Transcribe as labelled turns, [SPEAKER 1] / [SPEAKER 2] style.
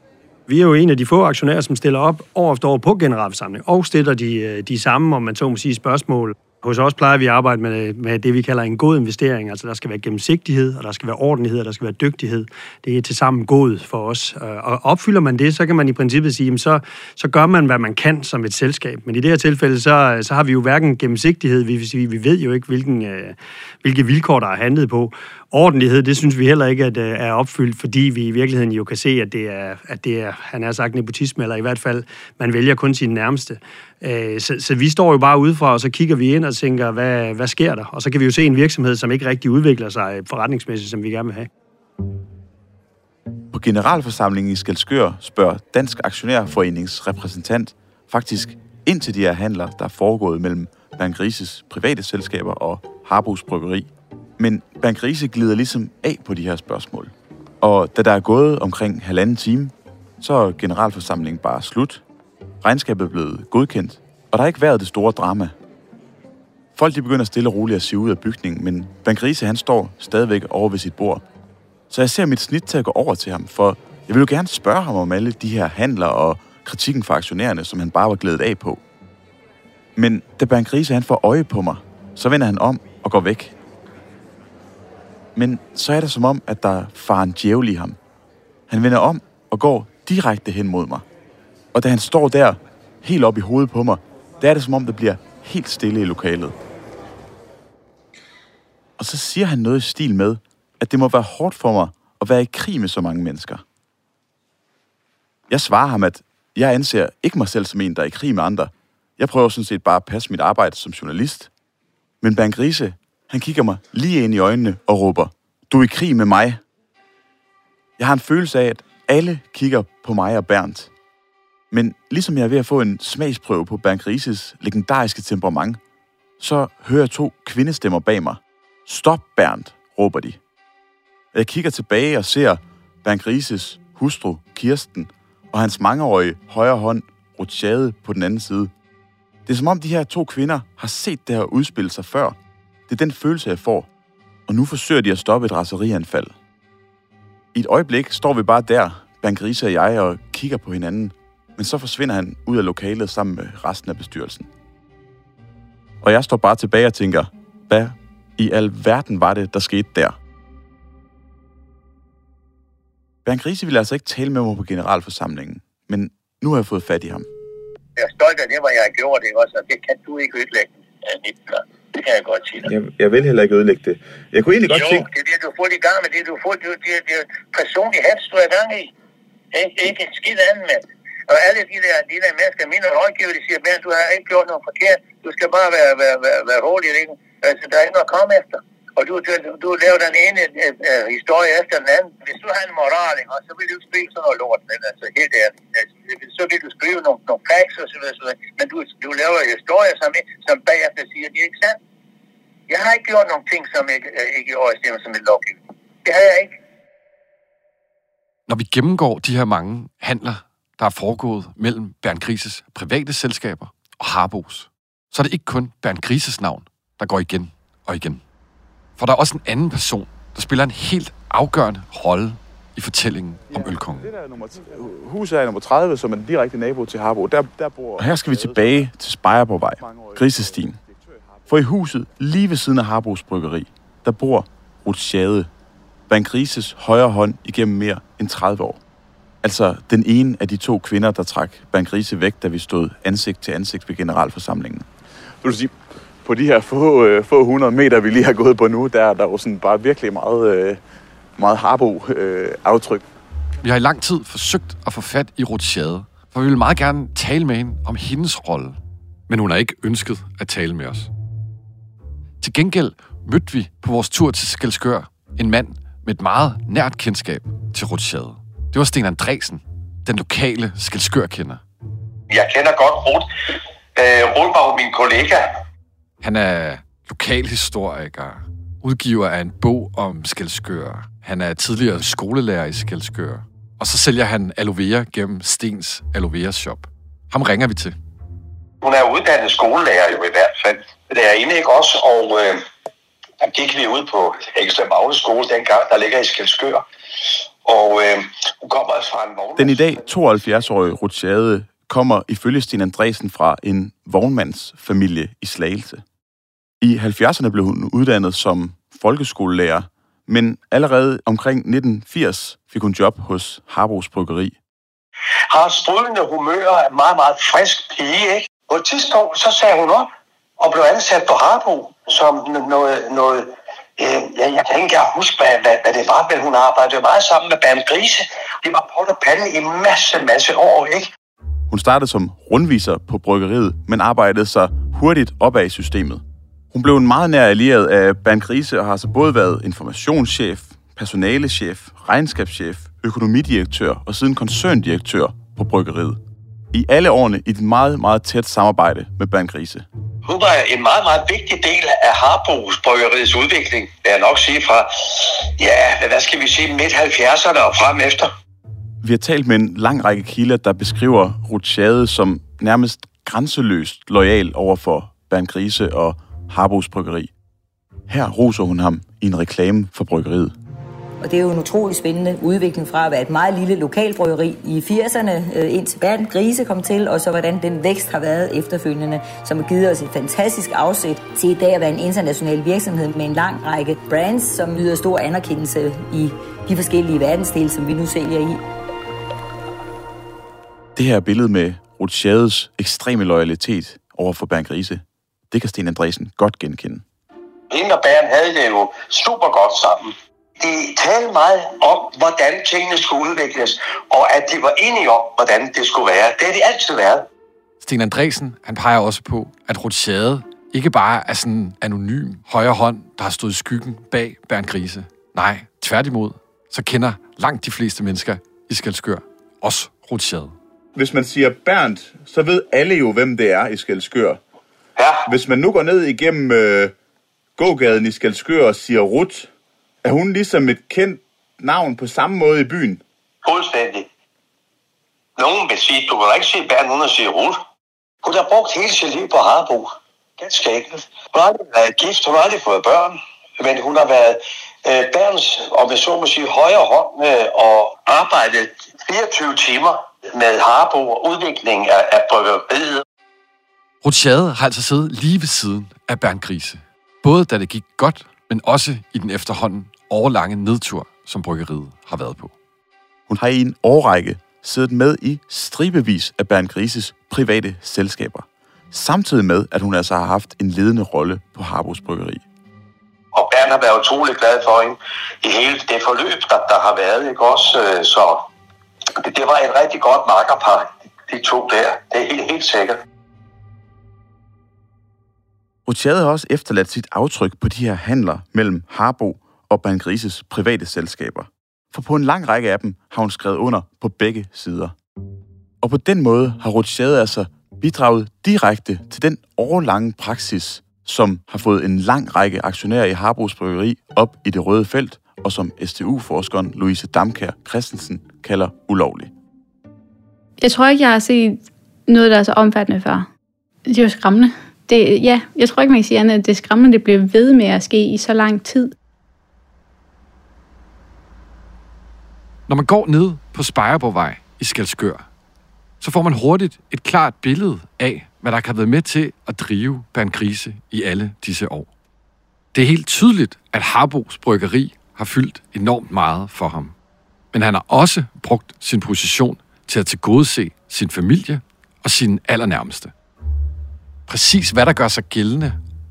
[SPEAKER 1] Vi er jo en af de få aktionærer, som stiller op år efter år på generalforsamling og stiller de, øh, de samme, om man så må sige, spørgsmål hos os plejer vi at arbejde med, med det, vi kalder en god investering. Altså, der skal være gennemsigtighed, og der skal være ordentlighed, og der skal være dygtighed. Det er til sammen god for os. Øh, og opfylder man det, så kan man i princippet sige, så, så gør man, hvad man kan som et selskab. Men i det her tilfælde, så, så har vi jo hverken gennemsigtighed, vi, vi ved jo ikke, hvilken, øh, hvilke vilkår, der er handlet på. Ordentlighed, det synes vi heller ikke at, øh, er opfyldt, fordi vi i virkeligheden jo kan se, at det er, at det er han har sagt, nepotisme, eller i hvert fald, man vælger kun sin nærmeste. Øh, så, så vi står jo bare udefra, og så kigger vi ind og tænker, hvad, hvad sker der? Og så kan vi jo se en virksomhed, som ikke rigtig udvikler sig forretningsmæssigt, som vi gerne vil have.
[SPEAKER 2] På generalforsamlingen i Skelskør spørger Dansk Aktionærforenings repræsentant faktisk ind til de her handler, der er foregået mellem Bankrises private selskaber og Harbos Bryggeri. Men Bankrise glider ligesom af på de her spørgsmål. Og da der er gået omkring halvanden time, så er generalforsamlingen bare slut. Regnskabet er blevet godkendt, og der har ikke været det store drama. Folk de begynder stille og roligt at se ud af bygningen, men Grise han står stadigvæk over ved sit bord. Så jeg ser mit snit til at gå over til ham, for jeg vil jo gerne spørge ham om alle de her handler og kritikken fra aktionærerne, som han bare var glædet af på. Men da Grise han får øje på mig, så vender han om og går væk. Men så er det som om, at der far en djævel i ham. Han vender om og går direkte hen mod mig. Og da han står der, helt op i hovedet på mig, der er det som om, der bliver helt stille i lokalet. Og så siger han noget i stil med, at det må være hårdt for mig at være i krig med så mange mennesker. Jeg svarer ham, at jeg anser ikke mig selv som en, der er i krig med andre. Jeg prøver sådan set bare at passe mit arbejde som journalist. Men Bernd Grise, han kigger mig lige ind i øjnene og råber, du er i krig med mig. Jeg har en følelse af, at alle kigger på mig og Bernd. Men ligesom jeg er ved at få en smagsprøve på Bernd Grises legendariske temperament, så hører jeg to kvindestemmer bag mig. Stop, Bernd, råber de. Jeg kigger tilbage og ser Bernd Grises hustru, Kirsten, og hans mangeårige højre hånd, Rochade, på den anden side. Det er som om de her to kvinder har set det her udspille sig før. Det er den følelse, jeg får. Og nu forsøger de at stoppe et raserianfald. I et øjeblik står vi bare der, Grise og jeg, og kigger på hinanden. Men så forsvinder han ud af lokalet sammen med resten af bestyrelsen. Og jeg står bare tilbage og tænker, hvad i al verden var det, der skete der? Bernd Grise ville altså ikke tale med mig på generalforsamlingen, men nu har jeg fået fat i ham.
[SPEAKER 3] Jeg er stolt af det, hvad jeg har gjort, ikke også? Og det kan du ikke ødelægge, Nicolai. Det kan jeg godt sige dig.
[SPEAKER 2] Jeg, jeg vil heller ikke ødelægge det. Jeg kunne egentlig godt
[SPEAKER 3] jo,
[SPEAKER 2] tænke...
[SPEAKER 3] det er det, du får i gang med. Det, du får, det, det, det er personlig hats, du er i gang i. Ikke, ikke en skid anden, mand. Og alle de der, de der mennesker, mine rådgiver, de siger, men du har ikke gjort noget forkert. Du skal bare være, være, være, være rolig. Ikke? Altså, der er ikke noget at komme efter. Og du, du, du laver den ene øh, uh, historie efter den anden. Hvis du har en moral, ikke? og så vil du ikke skrive sådan noget lort. Men, altså, helt ærligt. Altså, så vil du skrive nogle, nogle facts og så videre, så videre. Men du, du laver historier, som, som bagefter siger, at det er ikke sandt. Jeg har ikke gjort nogle ting, som ikke, øh, ikke er overensstemmelse med lovgivning. Det har jeg ikke.
[SPEAKER 4] Når vi gennemgår de her mange handler, der er foregået mellem Bernd Grises private selskaber og Harbos, så er det ikke kun Bernd Grises navn, der går igen og igen. For der er også en anden person, der spiller en helt afgørende rolle i fortællingen om ølkongen. Det der er
[SPEAKER 2] nummer huset er nummer 30, som er den direkte nabo til Harbo. Der, der bor... Og her skal vi tilbage til Spejerborgvej, Grisestien. For i huset, lige ved siden af Harbos Bryggeri, der bor Ruth Schade, Grises højre hånd igennem mere end 30 år. Altså den ene af de to kvinder, der trak Grise væk, da vi stod ansigt til ansigt ved generalforsamlingen. Vil du sige, på de her få, øh, få hundrede meter, vi lige har gået på nu, der, der er jo sådan bare virkelig meget, øh, meget Harbo-aftryk.
[SPEAKER 4] Øh, vi har i lang tid forsøgt at få fat i Ruth Schade, for vi vil meget gerne tale med hende om hendes rolle. Men hun har ikke ønsket at tale med os. Til gengæld mødte vi på vores tur til Skelskør en mand med et meget nært kendskab til Rutschade. Det var Sten Andresen, den lokale Skelskør-kender.
[SPEAKER 5] Jeg kender godt Ruth. Øh, Ruth var jo min kollega.
[SPEAKER 4] Han er lokalhistoriker, udgiver af en bog om Skelskør. Han er tidligere skolelærer i Skelskør. Og så sælger han aloe vera gennem Stens aloe vera shop. Ham ringer vi til.
[SPEAKER 5] Hun er uddannet skolelærer jo i hvert fald derinde, ikke også? Og øh, der gik vi ud på Ekstra Magle skole dengang, der ligger i Skelskør. Og øh, hun kommer altså fra en vogn.
[SPEAKER 2] Den i dag 72-årige Rutschade kommer ifølge Sten Andresen fra en vognmandsfamilie i Slagelse. I 70'erne blev hun uddannet som folkeskolelærer, men allerede omkring 1980 fik hun job hos Harbos Bryggeri.
[SPEAKER 5] Har sprudlende humør er meget, meget frisk pige, ikke? På et tidspunkt, så sagde hun op og blev ansat på Harbo som noget, noget øh, jeg, jeg kan ikke engang huske, hvad, hvad, hvad det var, men hun arbejdede meget sammen med Bernd Grise. Det var på og pande i masse, masse år, ikke?
[SPEAKER 2] Hun startede som rundviser på bryggeriet, men arbejdede sig hurtigt opad i systemet. Hun blev en meget nær allieret af Bernd Grise og har så både været informationschef, personalechef, regnskabschef, økonomidirektør og siden koncerndirektør på bryggeriet. I alle årene i et meget, meget tæt samarbejde med Bernd Grise.
[SPEAKER 5] Hun var en meget, meget vigtig del af Harbos bryggeriets udvikling, vil jeg nok sige fra, ja, hvad skal vi sige, midt-70'erne og frem efter.
[SPEAKER 2] Vi har talt med en lang række kilder, der beskriver Rutschade som nærmest grænseløst lojal over for Bernd Grise og Harbos Bryggeri. Her roser hun ham i en reklame for bryggeriet.
[SPEAKER 6] Og det er jo en utrolig spændende udvikling fra at være et meget lille lokalbryggeri i 80'erne, øh, indtil Bernd Grise kom til, og så hvordan den vækst har været efterfølgende, som har givet os et fantastisk afsæt til i dag at være en international virksomhed med en lang række brands, som nyder stor anerkendelse i de forskellige verdensdele, som vi nu sælger i.
[SPEAKER 2] Det her billede med Rutschades ekstreme loyalitet over for Bernd Grise, det kan Sten Andresen godt genkende.
[SPEAKER 5] Hende og Bernd havde det jo super godt sammen. De talte meget om, hvordan tingene skulle udvikles, og at de var enige om, hvordan det skulle være. Det har de altid været.
[SPEAKER 4] Sten Andresen, han peger også på, at Rutschade ikke bare er sådan en anonym højre hånd, der har stået i skyggen bag Bernd Grise. Nej, tværtimod, så kender langt de fleste mennesker i Skelskør også Rutschade.
[SPEAKER 2] Hvis man siger Bernd, så ved alle jo, hvem det er i Skelskør.
[SPEAKER 5] Ja.
[SPEAKER 2] Hvis man nu går ned igennem øh, gågaden i Skelskør og siger Rut, er hun ligesom et kendt navn på samme måde i byen?
[SPEAKER 5] Fuldstændig. Nogen vil sige, du kan da ikke sige Bernd uden at sige Ruth. Hun har brugt hele sit liv på Harbo. Ganske enkelt. Hun har aldrig været gift, hun har aldrig fået børn, men hun har været øh, Bernds, om jeg så må sige, højre hånd øh, og arbejdet 24 timer med Harbo og udviklingen af, af bryggeriet.
[SPEAKER 4] Rutschade har altså siddet lige ved siden af Bernd Grise. Både da det gik godt, men også i den efterhånden årlange nedtur, som bryggeriet har været på.
[SPEAKER 2] Hun har i en årrække siddet med i stribevis af Bernd Grises private selskaber. Samtidig med, at hun altså har haft en ledende rolle på Harbos Bryggeri.
[SPEAKER 5] Og Bernd har været utrolig glad for hende i hele det forløb, der, der har været. Ikke? Også, øh, så det, det var et rigtig godt makkerpar, de to der. Det er helt, helt sikkert.
[SPEAKER 2] Rutschade har også efterladt sit aftryk på de her handler mellem Harbo og Bankrises private selskaber. For på en lang række af dem har hun skrevet under på begge sider. Og på den måde har Rothschild altså bidraget direkte til den årlange praksis, som har fået en lang række aktionærer i Harbos Bryggeri op i det røde felt, og som STU-forskeren Louise Damkær Christensen kalder ulovlig.
[SPEAKER 7] Jeg tror ikke, jeg har set noget, der er så omfattende før. Det er jo skræmmende. Det, ja, jeg tror ikke, man kan sige andet, at det er skræmmende, det bliver ved med at ske i så lang tid.
[SPEAKER 4] Når man går ned på Spejerborgvej i Skalskør, så får man hurtigt et klart billede af, hvad der kan have været med til at drive Bernd i alle disse år. Det er helt tydeligt, at Harbos bryggeri har fyldt enormt meget for ham. Men han har også brugt sin position til at tilgodese sin familie og sine allernærmeste. Præcis hvad der gør sig gældende